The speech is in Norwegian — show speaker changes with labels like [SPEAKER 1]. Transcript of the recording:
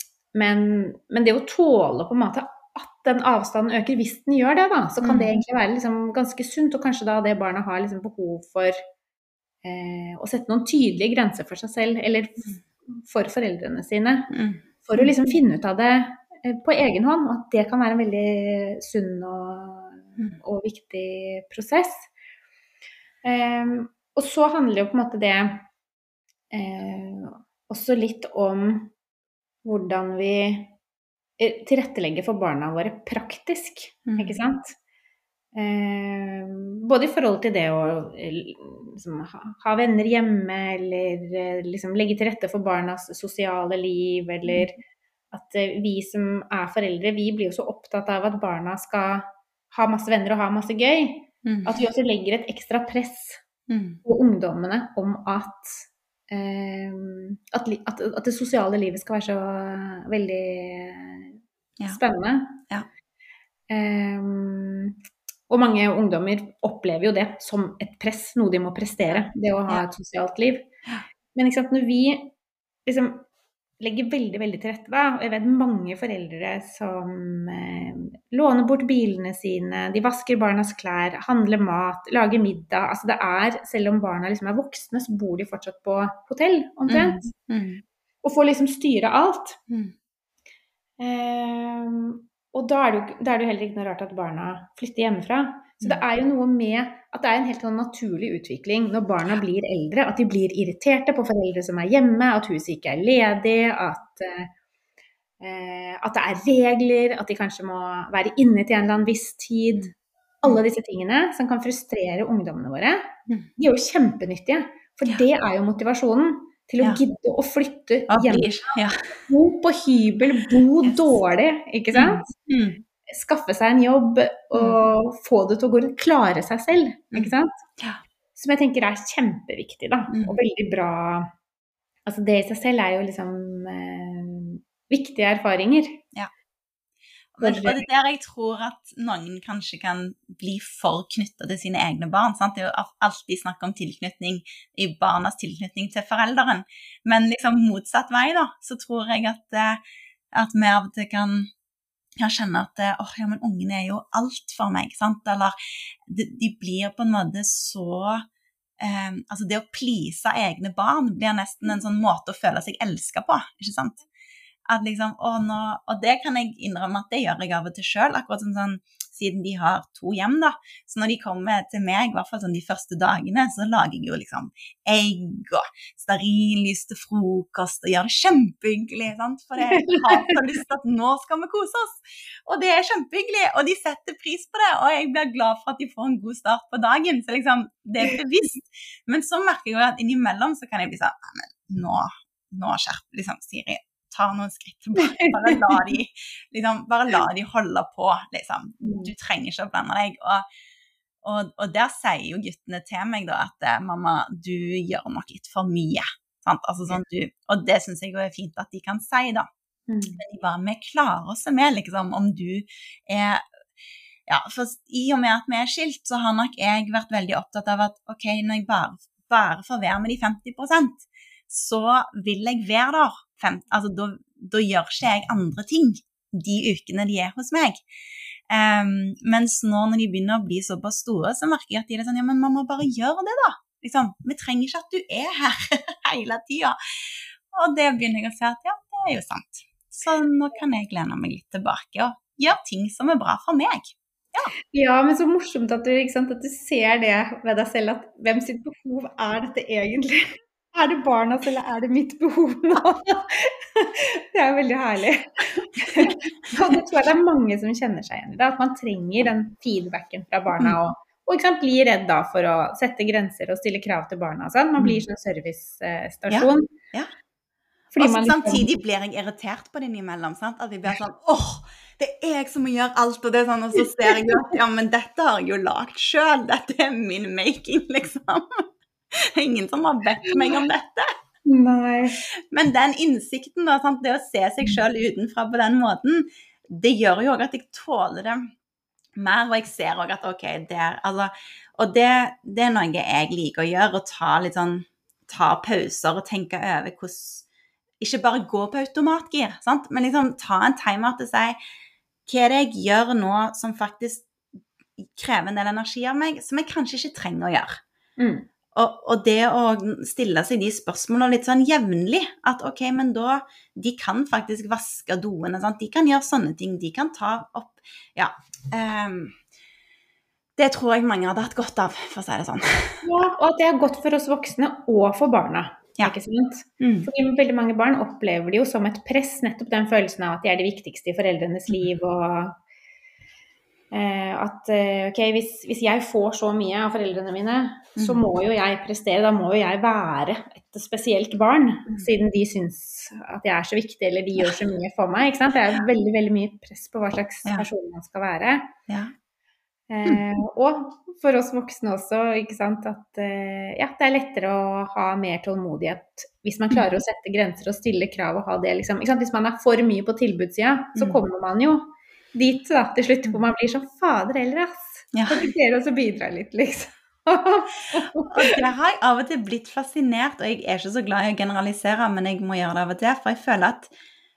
[SPEAKER 1] men, men, det å tåle på en måte den avstanden øker. Hvis den gjør det, da, så kan mm. det egentlig være liksom ganske sunt. Og kanskje da det barnet har liksom behov for eh, å sette noen tydelige grenser for seg selv, eller for foreldrene sine. Mm. For å liksom finne ut av det eh, på egen hånd. Og at det kan være en veldig sunn og, mm. og viktig prosess. Eh, og så handler jo på en måte det eh, også litt om hvordan vi tilrettelegge for barna våre praktisk, mm. ikke sant. Eh, både i forhold til det å eh, liksom, ha, venner hjemme, eller eh, liksom legge til rette for barnas sosiale liv, eller mm. at eh, vi som er foreldre, vi blir jo så opptatt av at barna skal ha masse venner og ha masse gøy. Mm. At vi også legger et ekstra press mm. på ungdommene om at at, at, at, det sosiale livet skal være så veldig ja. spennende. Ja. Um, og mange ungdommer opplever jo det som et press, noe de må prestere. Det å ha et sosialt liv. Men når vi liksom legger veldig veldig til rette. Da. Og jeg vet mange foreldre som eh, låner bort bilene sine, de vasker barnas klær, handler mat, lager middag. Altså det er, selv om barna liksom er voksne, så bor de fortsatt på hotell, omtrent. Mm. Mm. Og får liksom styre alt. Mm. Eh, og da er det jo heller ikke noe rart at barna flytter hjemmefra. Så det er jo noe med at det er en helt sånn naturlig utvikling når barna blir eldre. At de blir irriterte på foreldre som er hjemme, at huset ikke er ledig, at, eh, at det er regler, at de kanskje må være inne til en eller annen viss tid. Alle disse tingene som kan frustrere ungdommene våre, mm. de er jo kjempenyttige. For det er jo motivasjonen til å gidde å flytte hjem. Bo på hybel, bo dårlig, ikke sant? Mm. mm skaffe seg en jobb og mm. få det til å gå rundt. Klare seg selv, ikke mm. sant. Ja. Som jeg tenker er kjempeviktig, da. Mm. Og veldig bra Altså det i seg selv er jo liksom eh, viktige erfaringer.
[SPEAKER 2] Ja. Og det er der jeg tror at noen kanskje kan bli for knytta til sine egne barn. Sant? Det er jo alltid snakk om tilknytning i barnas tilknytning til forelderen. Men liksom motsatt vei, da, så tror jeg at, eh, at vi av og til kan kan kjenne at åh, oh, ja, men ungene er jo alt for meg. sant? Eller de, de blir på en måte så eh, Altså, det å please egne barn blir nesten en sånn måte å føle seg elska på, ikke sant? At liksom, å, nå, Og det kan jeg innrømme at det gjør jeg av og til sjøl. Akkurat som sånn siden de har to hjem, da. Så når de kommer til meg, i hvert fall sånn de første dagene, så lager jeg jo liksom egg og stearinlys til frokost og gjør det kjempehyggelig. sant? For jeg har så lyst til at nå skal vi kose oss. Og det er kjempehyggelig, og de setter pris på det. Og jeg blir glad for at de får en god start på dagen. Så liksom, det er bevisst. Men så merker jeg jo at innimellom så kan jeg bli sånn Men nå, nå skjerp liksom, Siri. Ta noen skritt tilbake. Bare la de, liksom, bare la de holde på, liksom. Du trenger ikke å blande deg. Og, og, og der sier jo guttene til meg da at eh, mamma, du gjør nok litt for mye. Sant? Altså, sånn, du, og det syns jeg er fint at de kan si, da.
[SPEAKER 1] Mm.
[SPEAKER 2] Men de bare, vi klarer oss med liksom, om du er ja, for I og med at vi er skilt, så har nok jeg vært veldig opptatt av at ok, når jeg bare, bare får være med de 50% så vil jeg være der. Fem, altså, da, da, gjør ikke jeg andre ting de ukene de er hos meg. Um, mens nå når de begynner å bli såpass store, så merker jeg at de er sånn Ja, men man må bare gjøre det, da. Liksom, vi trenger ikke at du er her hele tida. Og det begynner jeg å se at ja, det er jo sant. Så nå kan jeg lene meg litt tilbake og gjøre ting som er bra for meg.
[SPEAKER 1] Ja. ja, men så morsomt at du, sant, at du, ser det ved deg selv, at hvem sitt behov er dette egentlig? Er det barnas, eller er det mitt behov nå? Det er veldig herlig. Og det tror jeg det er mange som kjenner seg igjen i det, at man trenger den feedbacken fra barna. og og ikke sant, blir redd da for å sette grenser og stille krav til barna. Sånn. Man blir sånn servicestasjon.
[SPEAKER 2] Ja, ja. og liksom... samtidig blir jeg irritert på det innimellom. Sant? At jeg blir sånn åh, det er jeg som må gjøre alt, og det er sånn, og så ser jeg at ja, men dette har jeg jo lagd sjøl. Dette er min making, liksom. Ingen som har bedt meg om dette.
[SPEAKER 1] Nei.
[SPEAKER 2] Men den innsikten, da, sant? det å se seg sjøl utenfra på den måten, det gjør jo òg at jeg tåler det mer. Og jeg ser òg at OK, der Altså Og det, det, er noe jeg liker å gjøre, å ta litt sånn Ta pauser og tenke over hvordan Ikke bare gå på automatgir, sant? men liksom ta en til å si hva er det jeg gjør nå som faktisk krever en del energi av meg, som jeg kanskje ikke trenger å gjøre.
[SPEAKER 1] Mm.
[SPEAKER 2] Og, og, det å stille seg de spørsmålene litt sånn jevnlig At OK, men da De kan faktisk vaske doene. Sant? De kan gjøre sånne ting. De kan ta opp Ja. Um, det tror jeg mange hadde hatt godt av, for å si det sånn.
[SPEAKER 1] Ja, og at det er godt for oss voksne og for barna. Ja. ikke sant? Mm. Fordi veldig mange barn opplever det jo som et press, nettopp den følelsen av at de er det viktigste i foreldrenes liv, og at eh, ok, hvis, hvis, jeg får så mye av foreldrene mine, så må jo jeg prestere. Da må jo jeg være et spesielt barn, mm. siden de syns at jeg er så viktig, eller de gjør så mye for meg. ikke sant? Det er veldig veldig mye press på hva slags person man skal være.
[SPEAKER 2] Ja.
[SPEAKER 1] Eh, og for oss voksne også, ikke sant, at eh, ja, det er lettere å ha mer tålmodighet hvis man klarer å sette grenser og stille krav og ha det liksom Hvis man er for mye på tilbudssida, så mm. kommer man jo dit da, til slutt hvor man blir sånn Fader heller, ass. Ja. Kan ikke dere også bidra litt, liksom?
[SPEAKER 2] og det har jeg av og til blitt fascinert, og jeg er ikke så glad i å generalisere, men jeg må gjøre det av og til, for jeg føler at,